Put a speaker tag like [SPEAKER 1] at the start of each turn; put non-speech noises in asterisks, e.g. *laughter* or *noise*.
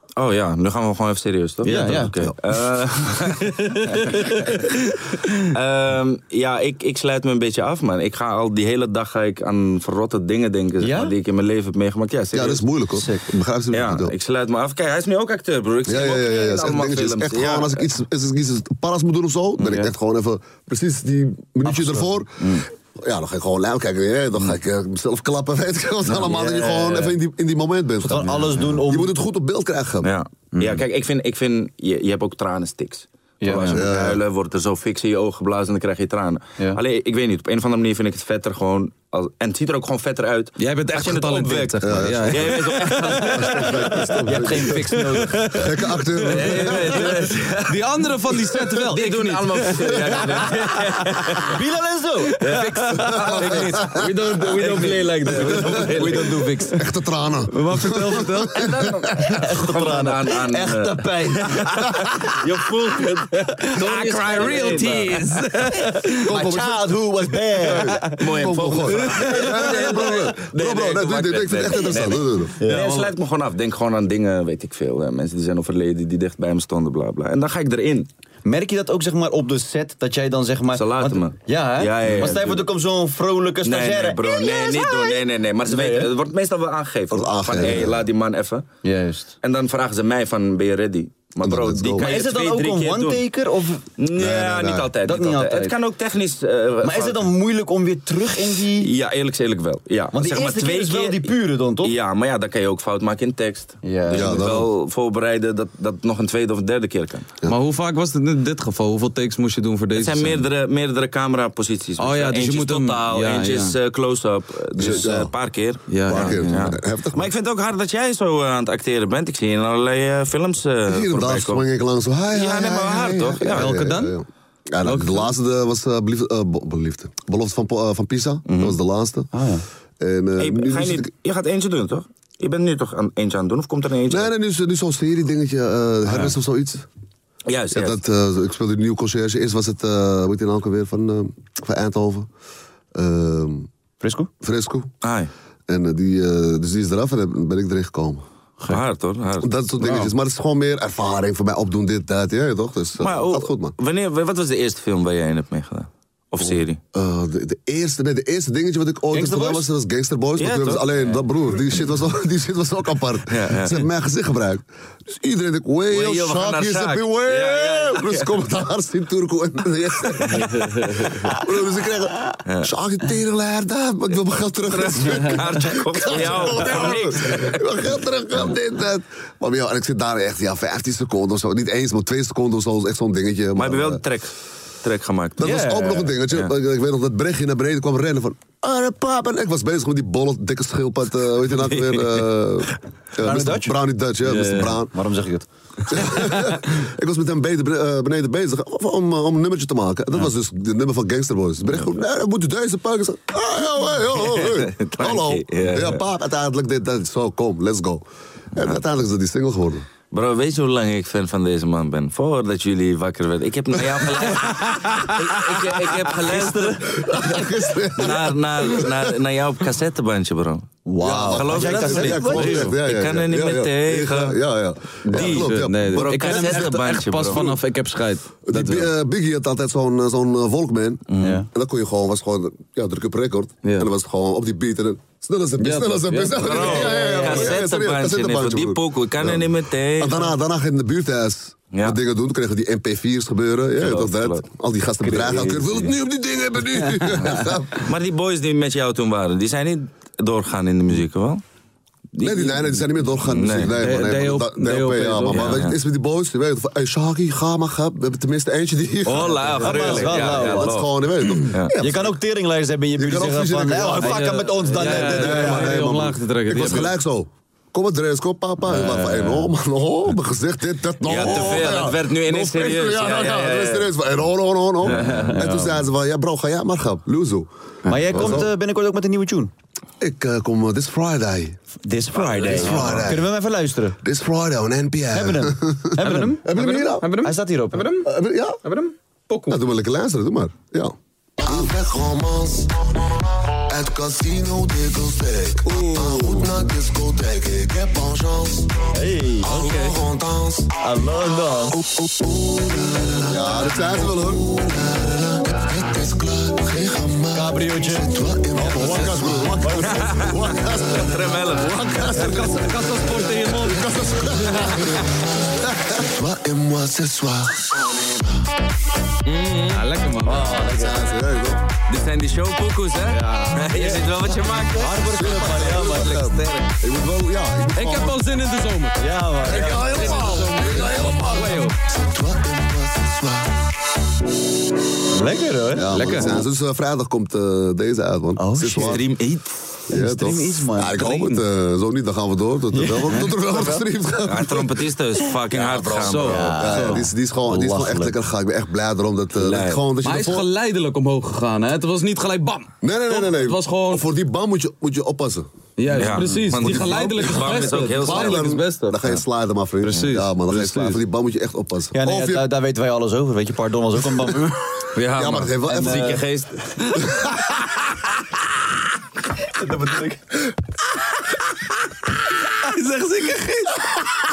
[SPEAKER 1] Oh ja, nu gaan we gewoon even serieus, toch?
[SPEAKER 2] Ja, ja.
[SPEAKER 1] Oké. Eh, *laughs* ehm, ja, ik, ik sluit me een beetje af, man. Ik ga al die hele dag ga ik aan verrotte dingen denken, zeg
[SPEAKER 2] Ja?
[SPEAKER 1] maar, die ik in mijn leven heb meegemaakt. Ja,
[SPEAKER 3] Ja,
[SPEAKER 1] serieus.
[SPEAKER 3] dat is moeilijk, hoor.
[SPEAKER 2] Sick.
[SPEAKER 3] Ik begrijp ze
[SPEAKER 1] Ja,
[SPEAKER 3] niet.
[SPEAKER 1] ik sluit me af. Kijk, hij is nu ook acteur, broer. Ik zie
[SPEAKER 3] Ja, ja,
[SPEAKER 1] hem ook
[SPEAKER 3] ja, ja.
[SPEAKER 1] in
[SPEAKER 3] ja. Is echt
[SPEAKER 1] allemaal
[SPEAKER 3] dingetjes.
[SPEAKER 1] films.
[SPEAKER 3] Echt
[SPEAKER 1] Ja.
[SPEAKER 3] gewoon, als ik iets, als ik iets paras moet doen of zo, ben ik
[SPEAKER 1] Ja. Mm.
[SPEAKER 3] echt gewoon even precies die minuutje ervoor. Ja, dan ga ik gewoon luim kijken weer. hè. Dan ga ik eh, mezelf klappen, *laughs* weet ik wat allemaal. Dat je gewoon even in die, in die moment bent.
[SPEAKER 2] Gewoon alles doen om...
[SPEAKER 3] Je moet het goed op beeld krijgen.
[SPEAKER 1] Ja.
[SPEAKER 3] Mm.
[SPEAKER 1] ja, kijk, ik vind, ik vind je, je hebt ook tranenstiks.
[SPEAKER 2] Ja,
[SPEAKER 1] Ja, als je
[SPEAKER 2] ja.
[SPEAKER 1] moet huilen, wordt er zo fix in je ogen geblazen en dan krijg je tranen.
[SPEAKER 2] Ja.
[SPEAKER 1] Alleen, ik weet niet, op een of andere manier vind ik het vetter gewoon... Als, en het ziet er ook gewoon vetter uit.
[SPEAKER 4] Jij bent
[SPEAKER 1] als
[SPEAKER 4] echt
[SPEAKER 1] je het
[SPEAKER 4] getalenteerd,
[SPEAKER 1] opwekt.
[SPEAKER 4] zeg maar. Ja,
[SPEAKER 1] Jij
[SPEAKER 3] *laughs*
[SPEAKER 1] bent ook echt
[SPEAKER 2] Je hebt geen fix nodig.
[SPEAKER 3] Gekke acteur.
[SPEAKER 4] Die andere van die set wel.
[SPEAKER 1] *laughs* Die
[SPEAKER 4] Ik
[SPEAKER 1] doen
[SPEAKER 4] niet.
[SPEAKER 1] niet allemaal... Ja, nee, nee.
[SPEAKER 2] Bilal en *laughs* zo.
[SPEAKER 1] *laughs* Ik niet.
[SPEAKER 4] We don't, we don't play like that. We don't do fix.
[SPEAKER 3] Echte tranen.
[SPEAKER 4] Maar vertel, vertel.
[SPEAKER 1] Echte tranen. Aan, aan, eh, *laughs*
[SPEAKER 2] Echte pijn.
[SPEAKER 3] *laughs*
[SPEAKER 2] Je voelt het.
[SPEAKER 4] I cry real tears.
[SPEAKER 3] Kom,
[SPEAKER 2] My
[SPEAKER 3] kom,
[SPEAKER 2] child who was bad.
[SPEAKER 1] *laughs* mooi en
[SPEAKER 3] kom, kom,
[SPEAKER 1] volgende
[SPEAKER 3] gewoon.
[SPEAKER 1] vraag.
[SPEAKER 3] Nee, bro, bro. Bro, bro, nee, dit- dit- Ik vind het echt interessant. Doe, doe, doe.
[SPEAKER 1] nee, sluit me gewoon af. Denk gewoon aan dingen, weet ik veel. eh, mensen die zijn overleden, die dicht bij me stonden, bla bla. En dan ga ik erin.
[SPEAKER 2] Merk je dat ook zeg maar, op de set? Dat jij dan zeg maar.
[SPEAKER 1] Ze laten
[SPEAKER 2] want-
[SPEAKER 1] me.
[SPEAKER 2] Ja, hè?
[SPEAKER 1] Ja, ja, ja,
[SPEAKER 2] maar stel je voor, er komt zo'n vrolijke
[SPEAKER 1] Nee,
[SPEAKER 2] stagiaire.
[SPEAKER 1] nee, bro. Nee, niet doen. Nee, nee, nee. Maar ze weten, het wordt meestal wel aangegeven.
[SPEAKER 3] Wordt
[SPEAKER 1] Van,
[SPEAKER 3] aangegeven,
[SPEAKER 1] hé,
[SPEAKER 3] ja.
[SPEAKER 1] laat die man even.
[SPEAKER 2] Juist.
[SPEAKER 1] En dan vragen ze mij van, ben je ready? Maar
[SPEAKER 3] En dan
[SPEAKER 1] bro,
[SPEAKER 3] let's
[SPEAKER 1] die
[SPEAKER 3] go.
[SPEAKER 1] kan
[SPEAKER 2] Maar
[SPEAKER 1] je
[SPEAKER 2] is het dan
[SPEAKER 1] twee,
[SPEAKER 2] ook
[SPEAKER 1] drie
[SPEAKER 2] een
[SPEAKER 1] keer doen.
[SPEAKER 2] one-taker? Of...
[SPEAKER 1] Ja,
[SPEAKER 3] nee.
[SPEAKER 1] niet altijd.
[SPEAKER 2] Dat niet altijd.
[SPEAKER 1] Het kan ook technisch... eh,
[SPEAKER 2] Maar is
[SPEAKER 1] fout.
[SPEAKER 2] het dan moeilijk om weer terug in die.
[SPEAKER 1] Ja, eerlijk eerlijk wel. Ja.
[SPEAKER 2] Want die
[SPEAKER 1] zeg maar
[SPEAKER 2] eerste keer
[SPEAKER 1] twee
[SPEAKER 2] is wel die pure dan, toch?
[SPEAKER 1] Ja, maar ja, dan kan je ook fout maken in tekst.
[SPEAKER 2] Ja.
[SPEAKER 1] dus je
[SPEAKER 2] Ja,
[SPEAKER 1] moet
[SPEAKER 3] daarom.
[SPEAKER 1] wel voorbereiden dat dat het nog een tweede of een derde keer kan.
[SPEAKER 4] *laughs* Maar hoe vaak was het in dit geval? Hoeveel takes moest je doen voor deze
[SPEAKER 1] Het zijn
[SPEAKER 4] scène?
[SPEAKER 1] meerdere, meerdere cameraposities. eh,
[SPEAKER 4] Oh ja, dus je
[SPEAKER 1] eentje is
[SPEAKER 4] moet hem-
[SPEAKER 1] totaal,
[SPEAKER 4] ja,
[SPEAKER 1] eentje
[SPEAKER 4] ja.
[SPEAKER 1] is eh, close-up. Dus
[SPEAKER 3] Ja.
[SPEAKER 1] eh, een paar keer.
[SPEAKER 4] Ja,
[SPEAKER 3] Een paar
[SPEAKER 4] ja.
[SPEAKER 3] keer. Heftig.
[SPEAKER 1] Maar ik vind het ook hard dat jij zo eh, aan het acteren bent. Ik zie je in allerlei eh, films eh
[SPEAKER 3] Hier en
[SPEAKER 1] voorbij
[SPEAKER 3] daar
[SPEAKER 1] komen.
[SPEAKER 3] spring ik langs. Hi, hi,
[SPEAKER 1] Ja, nee,
[SPEAKER 3] hi,
[SPEAKER 1] maar
[SPEAKER 3] hi,
[SPEAKER 1] hard,
[SPEAKER 3] hi,
[SPEAKER 1] toch?
[SPEAKER 3] hi,
[SPEAKER 1] Ja,
[SPEAKER 3] hi,
[SPEAKER 4] welke
[SPEAKER 3] hi,
[SPEAKER 4] dan?
[SPEAKER 3] hi, hi. Ja, nou, de laatste eh, was eh, belief- eh, be- Beliefde. Belofte van, Po- eh, van Pisa.
[SPEAKER 1] Mhm.
[SPEAKER 3] Dat was de laatste.
[SPEAKER 1] Ah,
[SPEAKER 3] En, eh,
[SPEAKER 1] Hey,
[SPEAKER 3] nu
[SPEAKER 1] ga je,
[SPEAKER 3] zit
[SPEAKER 1] niet,
[SPEAKER 3] ik-
[SPEAKER 1] je gaat eentje doen, toch? Je bent nu toch aan, eentje aan het doen? Of komt er een eentje?
[SPEAKER 3] Nee, nee, nu, is- nu is zo'n serie dingetje.
[SPEAKER 1] Ah,
[SPEAKER 3] eh Hermes of zoiets.
[SPEAKER 1] Juist,
[SPEAKER 3] Ja,
[SPEAKER 1] juist.
[SPEAKER 3] dat, eh, ik speelde een nieuw conciërge. Eerst was het, eh hoe heet die nou ook alweer, van, eh, van
[SPEAKER 1] *laughs*
[SPEAKER 3] Eindhoven. *laughs* Ehm,
[SPEAKER 2] Frisco?
[SPEAKER 3] Fresco.
[SPEAKER 1] Ai,
[SPEAKER 3] En eh, die, eh, dus die is eraf en dan ben ik erin gekomen.
[SPEAKER 1] hard hoor, hard.
[SPEAKER 3] Dat soort dingetjes. Maar het is gewoon meer ervaring voor mij. Opdoen, dit, dat, ja, toch? Dus eh,
[SPEAKER 1] Maar hoe-
[SPEAKER 3] gaat goed, man.
[SPEAKER 1] Wanneer, wat was de eerste film waar jij in hebt meegedaan? Of serie?
[SPEAKER 3] Eh, de, de eerste, nee, de eerste dingetje wat ik ooit heb
[SPEAKER 1] Gangster
[SPEAKER 3] gedaan was,
[SPEAKER 1] Boys?
[SPEAKER 3] was Gangster Boys.
[SPEAKER 1] Ja,
[SPEAKER 3] maar toen hebben ze
[SPEAKER 1] toch?
[SPEAKER 3] alleen, dat broer, die shit was, ook- *laughs* die shit was ook apart.
[SPEAKER 1] ja.
[SPEAKER 3] Ze hebben mijn gezicht gebruikt. Dus iedereen denkt, way
[SPEAKER 1] Wayo,
[SPEAKER 3] yo,
[SPEAKER 1] we gaan naar
[SPEAKER 3] Shaq, is
[SPEAKER 1] Shaq.
[SPEAKER 3] a
[SPEAKER 1] Ja, ja,
[SPEAKER 3] beware.
[SPEAKER 1] ja.
[SPEAKER 3] *laughs* Dus commentaars in Turku en Broer, dus ik kreeg, Shaq, je teringleier, daar, maar ik wil mijn geld
[SPEAKER 1] *laughs*
[SPEAKER 3] terug.
[SPEAKER 1] Kaartje komt voor jou. voor niks.
[SPEAKER 3] *laughs* Ik wil geld terug, geld dit, dat. Maar joh, en ik zit daar echt, ja, 15 seconden of zo. Niet eens, maar 2 seconden of zo, is echt zo'n dingetje.
[SPEAKER 1] Maar heb je wel
[SPEAKER 3] eh,
[SPEAKER 1] een track, track gemaakt?
[SPEAKER 3] dat was ook nog een dingetje. Ik, ik weet nog dat Brechtje naar beneden kwam rennen van... Arre pap, en ik was bezig met die bolle, dikke schildpad. eh hoe heet je nou ook weer? eh, eh, Mr.
[SPEAKER 2] Dutch?
[SPEAKER 3] Brownie Dutch, ja, Mr. Brown.
[SPEAKER 2] Waarom zeg ik het?
[SPEAKER 3] ik was met hem beneden, eh, beneden bezig om, eh, om een nummertje te maken. En dat was dus het nummer van Gangster Boys. Dus Brecht gewoon, nee, we moeten deze pakken. Ik zei, ah, yo, hey, yo, hey. Hallo.
[SPEAKER 1] Ja, ja.
[SPEAKER 3] Ja, pap, uiteindelijk dit, dat. Zo, kom, let's go. En uiteindelijk is dat die single geworden.
[SPEAKER 1] Bro, weet je hoe lang ik fan van deze man ben? Voordat jullie wakker werden. Ik heb naar
[SPEAKER 3] *laughs*
[SPEAKER 1] jou geluisterd. ik, ik, ik heb geluisterd naar, naar, naar, naar jouw cassettebandje, bro.
[SPEAKER 3] Wauw.
[SPEAKER 1] Geloof
[SPEAKER 3] Ja,
[SPEAKER 1] je dat?
[SPEAKER 3] klopt,
[SPEAKER 1] niet?
[SPEAKER 3] ja, klopt, ja, ja,
[SPEAKER 1] Ik kan er niet
[SPEAKER 3] ja,
[SPEAKER 1] meer
[SPEAKER 3] ja.
[SPEAKER 1] tegen.
[SPEAKER 3] Ja, ja.
[SPEAKER 1] Die.
[SPEAKER 3] ja, klopt, ja.
[SPEAKER 4] Nee,
[SPEAKER 1] Bro,
[SPEAKER 4] ik heb hem echt,
[SPEAKER 1] cassettebandje,
[SPEAKER 4] echt pas
[SPEAKER 1] bro.
[SPEAKER 4] vanaf, ik heb scheid.
[SPEAKER 3] Die,
[SPEAKER 4] Dat wel.
[SPEAKER 3] Bi- eh, Biggie had altijd zo'n eh, zo'n eh, Walkman.
[SPEAKER 2] Ja.
[SPEAKER 3] En dan kon je gewoon, was gewoon, ja, druk op record.
[SPEAKER 4] Ja.
[SPEAKER 3] En dan was het gewoon op die beat. En dan, Snelle zippie,
[SPEAKER 4] Ja,
[SPEAKER 3] snelle
[SPEAKER 4] toch?
[SPEAKER 3] zippie,
[SPEAKER 4] Ja,
[SPEAKER 3] snelle
[SPEAKER 1] Bro,
[SPEAKER 3] zippie. Ja, ja, ja.
[SPEAKER 1] cassettebandje, nee, voor die pokoe kan er niet meer tegen.
[SPEAKER 3] En daarna, daarna ging de buurthuis
[SPEAKER 1] Ja.
[SPEAKER 3] wat dingen doen. Toen kregen die MP4's gebeuren. Ja,
[SPEAKER 1] Klopt,
[SPEAKER 3] toch dat.
[SPEAKER 1] klopt.
[SPEAKER 3] Al die gasten bedragen elke keer.
[SPEAKER 1] Crazy.
[SPEAKER 3] Wil het nu op die dingen hebben nu? Ja.
[SPEAKER 1] Maar die boys die met jou toen waren, die zijn niet doorgegaan in de muziek, wel?
[SPEAKER 3] Nee, die, nee, nee, die zijn niet meer doorgegaan.
[SPEAKER 1] Nee.
[SPEAKER 3] Nee, nee, man, nee,
[SPEAKER 4] DOP,
[SPEAKER 3] man, da- DOP, ja.
[SPEAKER 4] toch?
[SPEAKER 3] Maar, maar
[SPEAKER 1] Ja,
[SPEAKER 3] weet je,
[SPEAKER 1] ja.
[SPEAKER 3] het is met die boys, je weet van, hey, Shaki, ga maar, ga. We hebben tenminste eentje die hier
[SPEAKER 1] Oh,
[SPEAKER 3] Ja,
[SPEAKER 1] lauw,
[SPEAKER 3] maar het is
[SPEAKER 1] gruwelijk.
[SPEAKER 3] wel
[SPEAKER 1] Ja,
[SPEAKER 3] lauw,
[SPEAKER 1] ja,
[SPEAKER 3] Het is
[SPEAKER 1] lauw.
[SPEAKER 3] gewoon, je weet toch. Ja.
[SPEAKER 2] Je kan ook teringlijst hebben in je buurt
[SPEAKER 3] kan
[SPEAKER 2] zeggen
[SPEAKER 3] ook
[SPEAKER 2] van,
[SPEAKER 3] verzinnen,
[SPEAKER 2] "Nou,
[SPEAKER 3] ja.
[SPEAKER 2] fuck hem met ons dan.
[SPEAKER 4] Ja, ja,
[SPEAKER 2] eh,
[SPEAKER 4] ja,
[SPEAKER 2] dit,
[SPEAKER 4] ja,
[SPEAKER 2] eh,
[SPEAKER 4] ja.
[SPEAKER 2] maar."
[SPEAKER 4] nee,
[SPEAKER 3] man.
[SPEAKER 4] omlaag te trekken.
[SPEAKER 3] Ik was
[SPEAKER 4] Ja,
[SPEAKER 3] gelijk zo. Kom maar, Dres, kom, papa. Ik was van, hey, no, man, no. Mijn gezicht, dit, dat, no.
[SPEAKER 1] Eh. Ja, te veel. Het werd nu ineens
[SPEAKER 3] No,
[SPEAKER 1] serieus.
[SPEAKER 3] Ja,
[SPEAKER 1] Ja,
[SPEAKER 3] ja, ja.
[SPEAKER 1] ja, ja,
[SPEAKER 3] Het werd
[SPEAKER 1] ja.
[SPEAKER 3] serieus. Van, hey, no, no, no, no. En toen zeiden ze van, ja, bro, ga jij maar, gaan. Loezo.
[SPEAKER 2] Maar jij komt eh, binnenkort ook met een nieuwe tune.
[SPEAKER 3] Ik eh, kom eh, this Friday.
[SPEAKER 2] This Friday.
[SPEAKER 3] This Friday.
[SPEAKER 2] Kunnen we hem even *laughs* luisteren?
[SPEAKER 3] This Friday on NPR.
[SPEAKER 2] Hebben we hem? Hebben we hem?
[SPEAKER 3] Hebben jullie hem hier al?
[SPEAKER 4] Hebben we
[SPEAKER 2] Hij
[SPEAKER 4] hem?
[SPEAKER 2] staat hierop.
[SPEAKER 4] Hebben we hem?
[SPEAKER 3] Hebben- Ja?
[SPEAKER 4] Hebben we hem? Pokoe.
[SPEAKER 3] Nou, doe maar lekker luisteren, doe maar. Ja.
[SPEAKER 5] Avec romance Het casino discotheek Een goed naar discotheek Ik heb een chance
[SPEAKER 2] Hey,
[SPEAKER 5] Oké dans
[SPEAKER 2] hallo dan.
[SPEAKER 3] Ja, dat zijn ze wel hoor.
[SPEAKER 5] Het is klaar Geen gemaakt
[SPEAKER 2] Cabriootje.
[SPEAKER 5] Wat in mijn
[SPEAKER 3] Wakkers, broer, wakkers. Wakkers.
[SPEAKER 5] Toi et moi ce soir
[SPEAKER 4] Ja, Ah, lekker man.
[SPEAKER 1] Dit zijn die showpokoes, hè? *laughs* je ziet wel wat je maakt. Harbor Club, man. Ja, man. Lekker sterk.
[SPEAKER 3] Ik moet wel, ja. ik moet
[SPEAKER 4] Ik
[SPEAKER 3] gewoon-
[SPEAKER 4] heb al zin in de zomer.
[SPEAKER 2] Ja, man.
[SPEAKER 3] Ik ga helemaal. Ik ga helemaal.
[SPEAKER 5] Toi et moi ce soir
[SPEAKER 2] Lekker hoor.
[SPEAKER 3] Ja, man,
[SPEAKER 4] Lekker.
[SPEAKER 3] dat zijn ze. Dus eh, vrijdag komt eh, deze uit, man.
[SPEAKER 2] Oh,
[SPEAKER 3] Het is
[SPEAKER 2] shit.
[SPEAKER 3] waar.
[SPEAKER 1] Dream Eat.
[SPEAKER 3] Ja,
[SPEAKER 2] Stream
[SPEAKER 3] toch?
[SPEAKER 2] iets, man.
[SPEAKER 3] Ja, ik hoop het. eh, zo niet, dan gaan we door. Tot, er wel
[SPEAKER 2] *laughs*
[SPEAKER 3] wordt- tot er wel wordt gestreamd.
[SPEAKER 1] Haar trompetist is fucking hard, bro.
[SPEAKER 4] Zo.
[SPEAKER 3] Ja, ja, die, is, die, is gewoon, die is gewoon echt
[SPEAKER 2] Belachelijk.
[SPEAKER 3] lekker gaaf. Ik ben echt blij erom dat, eh, dat,
[SPEAKER 1] Leuk.
[SPEAKER 3] gewoon, dat je
[SPEAKER 4] Maar hij is
[SPEAKER 3] ervoor-
[SPEAKER 4] geleidelijk omhoog gegaan, hè? Het was niet gelijk bam.
[SPEAKER 3] Nee, nee, nee, nee. nee.
[SPEAKER 4] Het was gewoon...
[SPEAKER 3] Voor die bam moet je, moet je oppassen.
[SPEAKER 4] Juist,
[SPEAKER 1] Ja,
[SPEAKER 4] precies.
[SPEAKER 1] want
[SPEAKER 4] Die
[SPEAKER 1] die
[SPEAKER 4] geleidelijk is
[SPEAKER 1] bam
[SPEAKER 4] het
[SPEAKER 1] is
[SPEAKER 4] beste.
[SPEAKER 1] ook heel snel.
[SPEAKER 4] Geleidelijk is het beste.
[SPEAKER 3] Dan ga je sliden, maar vriend.
[SPEAKER 4] Precies.
[SPEAKER 3] Ja, man, dan ga je
[SPEAKER 4] Precies.
[SPEAKER 3] sliden. Voor die bam moet je echt oppassen.
[SPEAKER 2] Ja, nee,
[SPEAKER 3] Of
[SPEAKER 2] ja,
[SPEAKER 3] je- *laughs*
[SPEAKER 2] daar, daar weten wij alles over. Weet je, Pardon was ook een *laughs* bam.
[SPEAKER 3] Ja, maar
[SPEAKER 1] man.
[SPEAKER 3] het heeft wel
[SPEAKER 1] En eh,
[SPEAKER 3] even-
[SPEAKER 1] zieke geest.
[SPEAKER 2] *laughs* dat bedoel ik.
[SPEAKER 4] Hij zegt zieke geest.